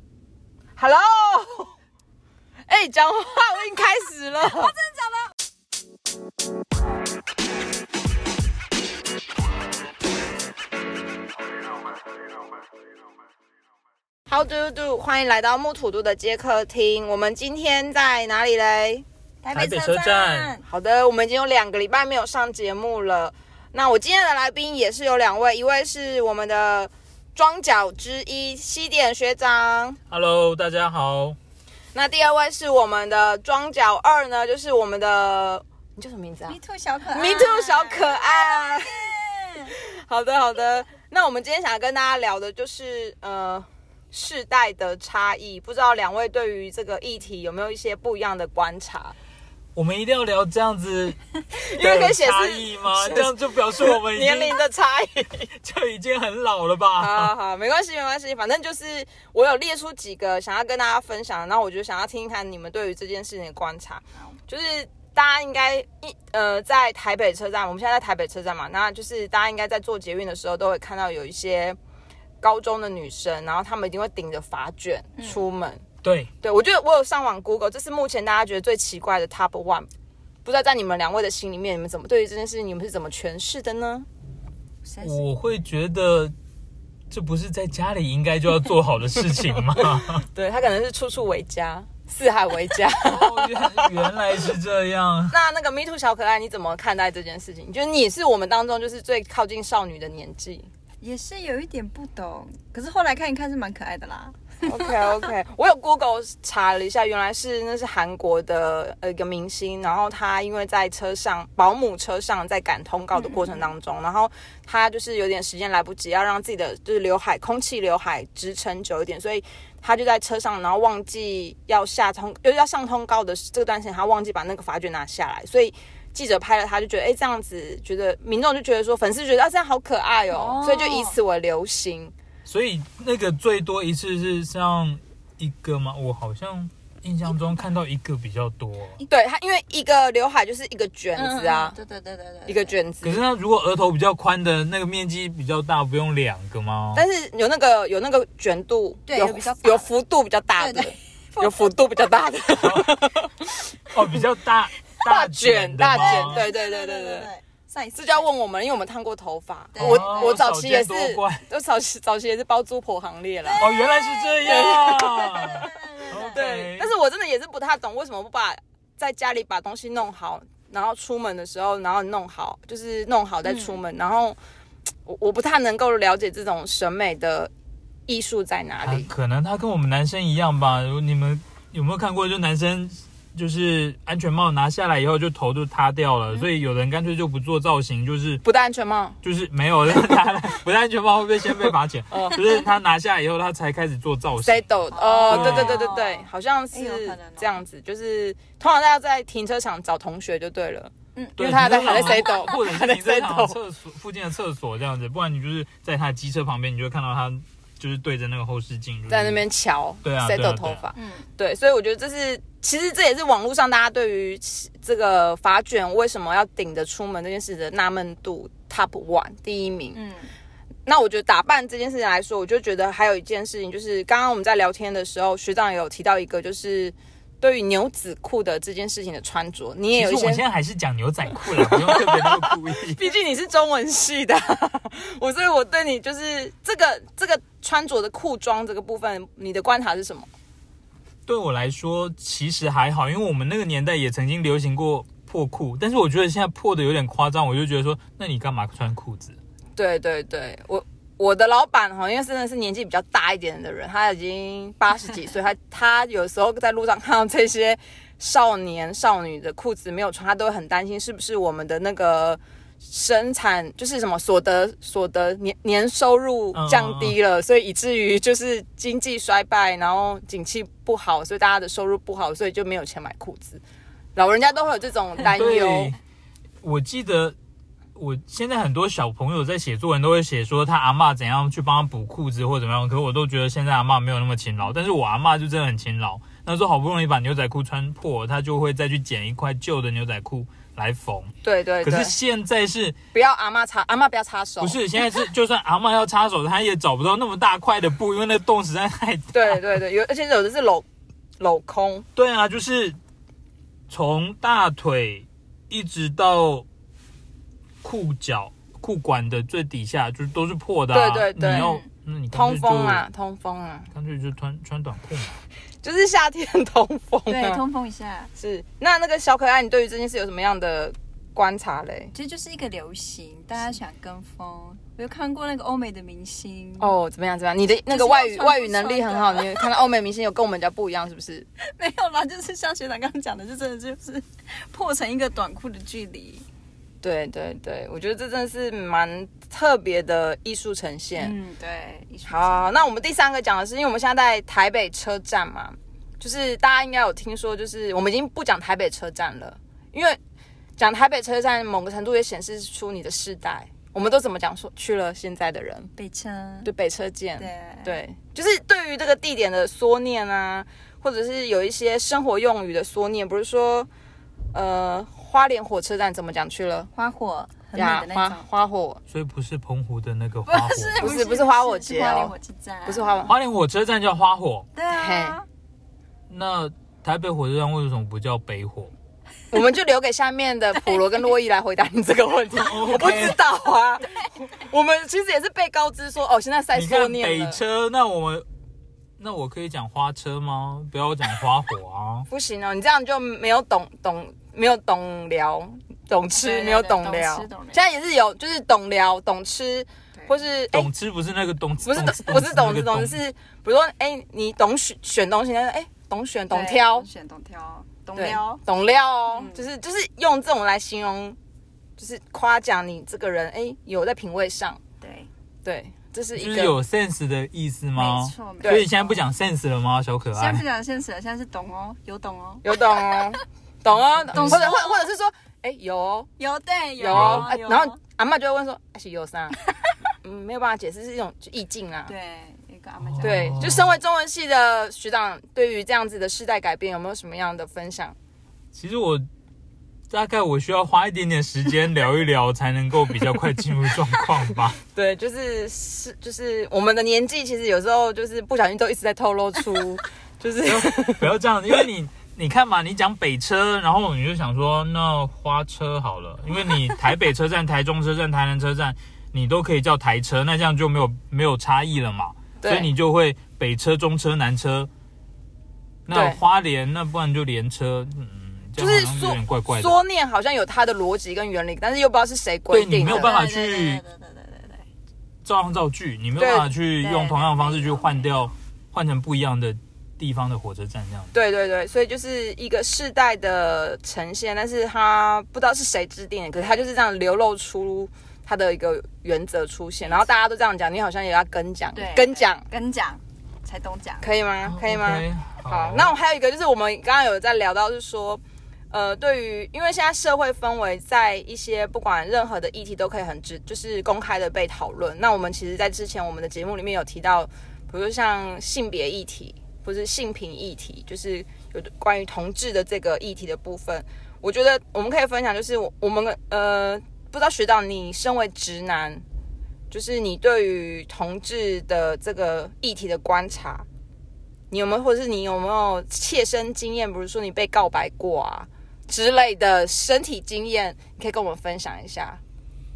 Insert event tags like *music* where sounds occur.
？Hello，哎、讲话我已经开始了。How do you do？欢迎来到木土都的接客厅。我们今天在哪里嘞？台北车站好的，我们已经有两个礼拜没有上节目了。那我今天的来宾也是有两位，一位是我们的庄脚之一西点学长， Hello，大家好，那第二位是我们的庄脚二呢，就是我们的你叫什么名字啊 Me too 小可爱？Me too 小可爱。啊好的，好的。那我们今天想跟大家聊的就是呃世代的差异，不知道两位对于这个议题有没有一些不一样的观察？我们一定要聊这样子 *laughs* 因为可以的显示差异 *laughs* 吗？这样就表示我们已年经龄的差异。 *laughs* 就已经很老好了吧？好好，没关系，没关系，反正就是我有列出几个想要跟大家分享的，然后我就想要听一看你们对于这件事情的观察，就是。大家应该一呃，在台北车站，我们现在在台北车站嘛，那就是大家应该在做捷运的时候，都会看到有一些高中的女生，然后她们一定会顶着发卷出门。对，对我觉得我有上网 Google，这是目前大家觉得最奇怪的 Top One，不知道在你们两位的心里面，你们怎么对于这件事情，你们是怎么诠释的呢？谁是我会觉得这不是在家里应该就要做好的事情 *laughs* 吗？对他可能是处处为家，四海为家。哦原原来是这样。那那个 Me Too 小可爱，你怎么看待这件事情？就是你是我们当中就是最靠近少女的年纪。也是有一点不懂，可是后来看一看是蛮可爱的啦。 OK OK，我有 Google 查了一下，原来是那是韩国的呃一个明星，然后他因为在车上保姆车上在赶通告的过程当中，然后他就是有点时间来不及，要让自己的就是刘海空气刘海支撑久一点，所以他就在车上，然后忘记要下通，就是要上通告的这段时间，他忘记把那个发卷拿下来，所以。记者拍了他，就觉得哎、这样子，觉得民众就觉得说，粉丝觉得啊，这样好可爱哦哦所以就以此为流行。所以那个最多一次是像一个吗？我好像印象中看到一个比较多。对他，因为一个刘海就是一个卷子啊，对对对对嗯对，对一个。卷子可。是那如果额头比较宽的那个面积比较大，不用两个吗？但是有那个有那个卷度，对有有比较大的有幅度比较大的对， *laughs* 有幅度比较大 *laughs* 的哦，比较大 *laughs* 大卷卷的大卷，吗对对对对对对对对对对。对，上一次这就要问我们，因为我们烫过头发，对我哦我早期也是少见多 *laughs* 怪，我早期早期也是包租婆行列啦。哦，原来是这样。对 OK，但是我真的也是不太懂为什么不把在家里把东西弄好，然后出门的时候，然后弄好，就是弄好再嗯出门，然后我我不太能够了解这种审美的艺术在哪 *laughs* 啊里。可能他跟我们男生一样吧？你们有没有看过？就男生就是安全帽拿下来以后，就头就塌掉嗯了，所以有人干脆就不做造型，就是不戴安全帽，就是没有他不戴安全帽会不会先被罚钱？ *laughs* 哦就是他拿下来以后，他才开始做造型谁。抖？哦，对对对对对对，好像哎有可是能哦这样子，就是通常大家在停车场找同学就对了。因对，为他在你就还在想 say 抖或者是还在你在 say 场抖厕所附近的厕所这样子，不然你就是在他的机车旁边，你就会看到他就是对着那个后视镜，就是在那边瞧，对啊塞对啊抖头发，嗯对，所以我觉得这是其实这也是网络上大家对于这个发卷为什么要顶着出门这件事的纳闷度 top one 第一名。嗯，那我觉得打扮这件事情来说，我就觉得还有一件事情，就是刚刚我们在聊天的时候，学长也有提到一个，就是对于牛仔裤的这件事情的穿着，你也有一其实我些。现。在还是讲牛仔裤了，不用特别那么故意 *laughs* 毕竟你是中文系的， *laughs* 我所以我对你就是这个这个穿着的裤装这个部分，你的观察是什么？对我来说，其实还好，因为我们那个年代也曾经流行过破裤，但是我觉得现在破的有点夸张，我就觉得说，那你干嘛穿裤子？对对对，我我的老板哈，因为真的是年纪比较大一点的人，他已经八十几岁， *laughs* 他他有时候在路上看到这些少年少女的裤子没有穿，他都会很担心是不是我们的那个。生产就是什么所得所得年年收入降低嗯了，所以以至于就是经济衰败，然后景气不好，所以大家的收入不好，所以就没有钱买裤子。老人家都会有这种担忧对，，我记得我现在很多小朋友在写作文都会写说他阿嬷怎样去帮他补裤子或怎么样，可我都觉得现在阿嬷没有那么勤劳，但是我阿嬷就真的很勤劳。那时候好不容易把牛仔裤穿破，她就会再去捡一块旧的牛仔裤，来缝。对对可对是，现在是不要阿妈插，阿妈不要插手。不是现在是，就算阿嬷要插手，她也找不到那么大块的布，因为那洞实在太 *laughs* 大。对对对，有而且有的是镂镂空，对啊，就是从大腿一直到裤脚、裤管的最底下，就是都是破的、啊。对对对你要那你干脆通就风啊，，通风啊，干脆就穿穿短裤嘛。就是夏天通风、啊。对，通风一下，是。那那个小可爱，你对于这件事有什么样的观察嘞？其实就是一个流行，大家想跟风。我有看过那个欧美的明星，哦，怎么样？怎么样？你的那个嗯就是要外语穿不外语能力很好，穿你看到欧美明星有跟我们比较不一样，是不是？没有啦，就是像学长刚刚讲的，就真的就是破成一个短裤的距离。对对对，我觉得这真的是蛮特别的艺术呈现。嗯，对，艺术家好，那我们第三个讲的是，因为我们现在在台北车站嘛，就是大家应该有听说，就是我们已经不讲台北车站了，因为讲台北车站某个程度也显示出你的世代，我们都怎么讲说去了现在的人，北车，对北车见，对对，就是对于这个地点的缩念啊，或者是有一些生活用语的缩念，比如说，呃，花莲火车站怎么讲去了？花火很美呀的，那花种。花火所以不是澎湖的那个不花火，是 *laughs* 不是不是花火节是花哦莲火车站，不是花火，花莲火车站叫花火，对啊，那台北火车站为什么不叫北火？我们就留给下面的普罗跟洛伊来回答你这个问题。 *laughs* 我不知道 *laughs* 啊，我们其实也是被告知说，哦，现在塞你缩看念北了，。车，那我们那我可以讲花车吗？不要讲花火啊不行哦，你这样就没有懂懂，没有懂聊，懂吃对没有对懂懂聊吃懂聊，现在也是有，就是懂聊、懂吃，对或是 *laughs* 哎懂吃不是那个懂吃，不是懂吃不是懂那个吃懂吃，是比如说哎、你懂选选东西，但是哎、懂选懂对挑懂，选懂挑懂对撩，，懂撩哦，嗯就是就是用这种来形容，就是夸奖你这个人哎、有在品味上，对，对，这是就一是个有 sense 的意思吗？没错，没错所以现在不，讲 sense 了吗，小可现在不爱？讲现实了，现在是懂哦，有懂哦，有懂哦，懂哦，懂或者什或么或者是说哎、有哦有对有哦哦，哎有然后阿嬷就会问说哎是有 *laughs* 啥，嗯没有办法解释是一种就意境啊。对一个阿妈讲，对，就身为中文系的学长，对于这样子的世代改变，有没有什么样的分享？其实我大概我需要花一点点时间聊一聊，才能够比较快进入状况吧。对，就是是就是我们的年纪，其实有时候就是不小心都一直在透露 *laughs* 出，就是 *laughs* 不要这样，因为你你看嘛，你讲北车，然后你就想说那花车好了，因为你台北车站、台中车站、台南车站，你都可以叫台车，那这样就没有没有差异了嘛，所以对你就会北车、中车、南车。那对花莲，那不然就连车，嗯，这就样是好像有缩点怪怪的。缩念，好像有它的逻辑跟原理，但是又不知道是谁规对你定没有的。办法对对去对对对对对对照样造句，你没有对办法去用对同样的方式去换掉，换成不一样的地方的火车站这样子。对对对，所以就是一个世代的呈现，但是它不知道是谁制定的，可是它就是这样流露出它的一个原则出现，然后大家都这样讲，你好像也要跟讲，对，跟讲，跟讲才懂 *laughs* 讲，可以吗？可以吗？ OK，好，那我还有一个就是我们刚刚有在聊到，就是说，呃，对于因为现在社会氛围，在一些不管任何的议题都可以很直，就是公开的被讨论。那我们其实，在之前我们的节目里面有提到，比如说像性别议题，或是性平议题，就是有关于同志的这个议题的部分，我觉得我们可以分享，就是我我们呃，不知道学长，你身为直男。就是你对于同志的这个议题的观察，你有没有，或者是你有没有切身经验，比如说你被告白过啊之类的身体经验，你可以跟我们分享一下。